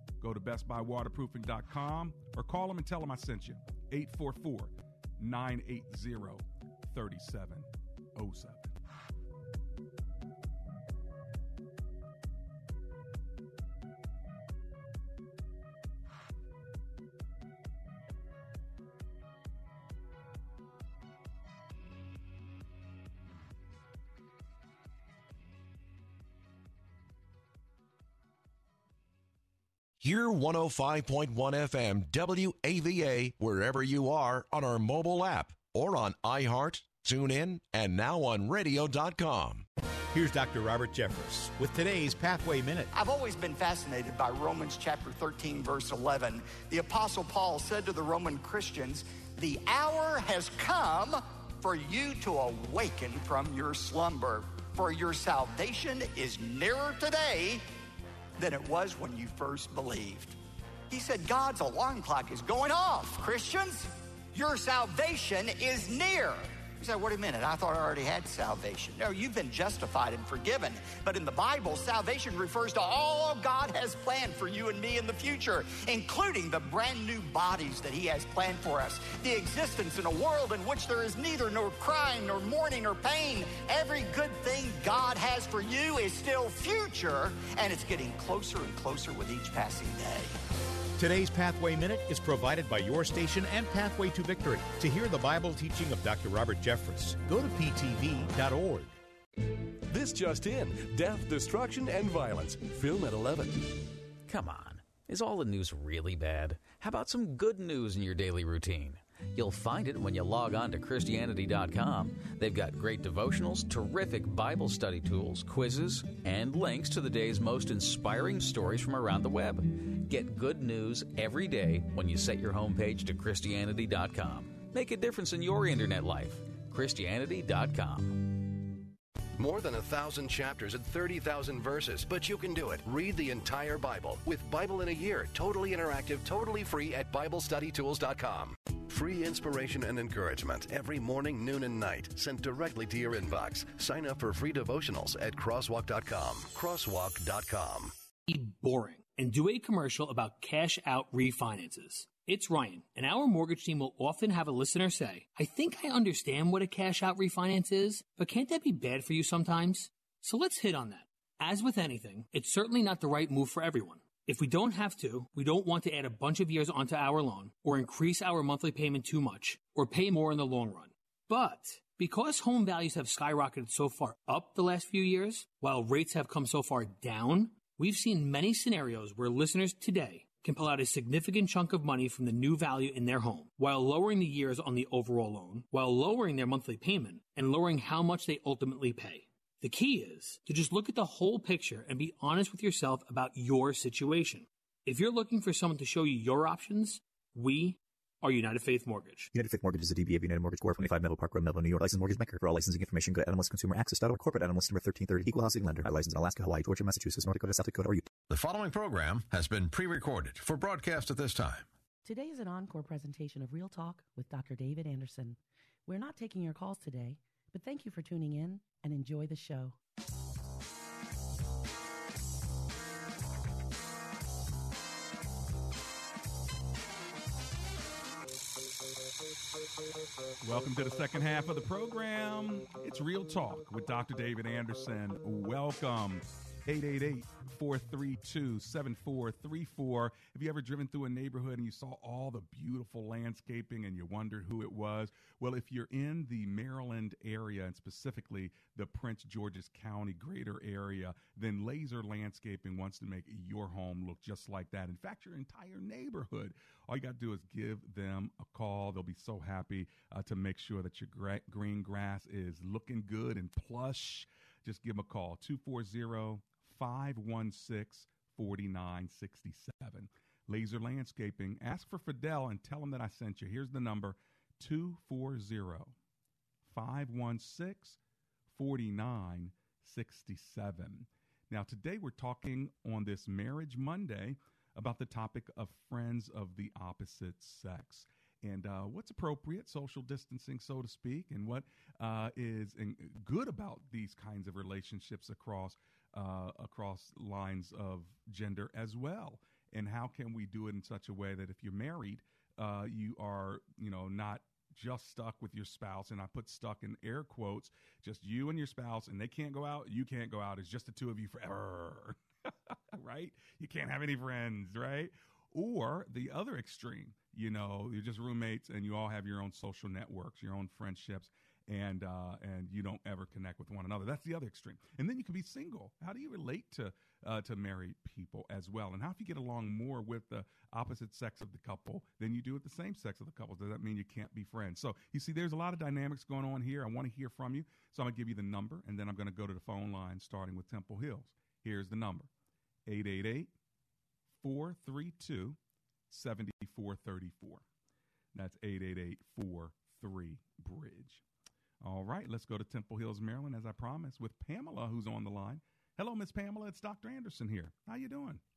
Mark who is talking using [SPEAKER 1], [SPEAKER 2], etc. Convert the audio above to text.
[SPEAKER 1] Go to bestbuywaterproofing.com or call them and tell them I sent you. 844 980 07.
[SPEAKER 2] Hear 105.1 FM WAVA wherever you are on our mobile app or on iHeart TuneIn, and now on radio.com.
[SPEAKER 3] Here's Dr. Robert Jeffress with today's Pathway Minute.
[SPEAKER 4] I've always been fascinated by Romans chapter 13, verse 11. The Apostle Paul said to the Roman Christians, The hour has come for you to awaken from your slumber, for your salvation is nearer today than it was when you first believed. He said, God's alarm clock is going off, Christians. Your salvation is near. You say, wait a minute, I thought I already had salvation. No, you've been justified and forgiven. But in the Bible, salvation refers to all God has planned for you and me in the future, including the brand new bodies that He has planned for us, the existence in a world in which there is neither nor crying, nor mourning, nor pain. Every good thing God has for you is still future, and it's getting closer and closer with each passing day.
[SPEAKER 3] Today's Pathway Minute is provided by your station and Pathway to Victory. To hear the Bible teaching of Dr. Robert Jeffress, go to ptv.org.
[SPEAKER 5] This just in death, destruction, and violence. Film at 11.
[SPEAKER 6] Come on. Is all the news really bad? How about some good news in your daily routine? You'll find it when you log on to Christianity.com. They've got great devotionals, terrific Bible study tools, quizzes, and links to the day's most inspiring stories from around the web. Get good news every day when you set your homepage to Christianity.com. Make a difference in your internet life. Christianity.com.
[SPEAKER 7] More than a thousand chapters and 30,000 verses, but you can do it. Read the entire Bible with Bible in a Year, totally interactive, totally free at BibleStudyTools.com. Free inspiration and encouragement every morning, noon, and night, sent directly to your inbox. Sign up for free devotionals at crosswalk.com. Crosswalk.com.
[SPEAKER 8] Be boring and do a commercial about cash out refinances. It's Ryan, and our mortgage team will often have a listener say, I think I understand what a cash out refinance is, but can't that be bad for you sometimes? So let's hit on that. As with anything, it's certainly not the right move for everyone. If we don't have to, we don't want to add a bunch of years onto our loan, or increase our monthly payment too much, or pay more in the long run. But because home values have skyrocketed so far up the last few years, while rates have come so far down, we've seen many scenarios where listeners today can pull out a significant chunk of money from the new value in their home while lowering the years on the overall loan, while lowering their monthly payment, and lowering how much they ultimately pay. The key is to just look at the whole picture and be honest with yourself about your situation. If you're looking for someone to show you your options, we are United Faith Mortgage.
[SPEAKER 9] United Faith Mortgage is a DBA of United Mortgage Corp. 25 Melville Park Road, Melville, New York. Licensed mortgage banker. For all licensing information, go to NMLSConsumerAccess.org. Corporate NMLS number 1330. Equal housing lender. I license in Alaska, Hawaii, Georgia, Massachusetts, North Dakota, South Dakota, or Utah.
[SPEAKER 10] The following program has been pre-recorded for broadcast at this time.
[SPEAKER 11] Today is an encore presentation of Real Talk with Dr. David Anderson. We're not taking your calls today, but thank you for tuning in and enjoy the show.
[SPEAKER 1] Welcome to the second half of the program. It's Real Talk with Dr. David Anderson. Welcome. 888 432 7434. Have you ever driven through a neighborhood and you saw all the beautiful landscaping and you wondered who it was? Well, if you're in the Maryland area and specifically the Prince George's County greater area, then Laser Landscaping wants to make your home look just like that. In fact, your entire neighborhood. All you got to do is give them a call. They'll be so happy uh, to make sure that your gra- green grass is looking good and plush. Just give them a call 240 516 4967. Laser Landscaping. Ask for Fidel and tell him that I sent you. Here's the number 240 516 4967. Now, today we're talking on this Marriage Monday about the topic of friends of the opposite sex and uh, what's appropriate, social distancing, so to speak, and what uh, is in, good about these kinds of relationships across uh, across lines of gender as well. And how can we do it in such a way that if you're married, uh, you are you know not just stuck with your spouse, and I put stuck in air quotes, just you and your spouse, and they can't go out, you can't go out. It's just the two of you forever, right? You can't have any friends, right? Or the other extreme, you know, you're just roommates and you all have your own social networks, your own friendships, and uh, and you don't ever connect with one another. That's the other extreme. And then you can be single. How do you relate to uh, to married people as well? And how if you get along more with the opposite sex of the couple than you do with the same sex of the couple? Does that mean you can't be friends? So you see, there's a lot of dynamics going on here. I want to hear from you, so I'm gonna give you the number, and then I'm gonna go to the phone line, starting with Temple Hills. Here's the number: 888 432 7434. That's 888 43 Bridge. All right, let's go to Temple Hills, Maryland, as I promised, with Pamela, who's on the line. Hello, Miss Pamela. It's Dr. Anderson here. How you doing?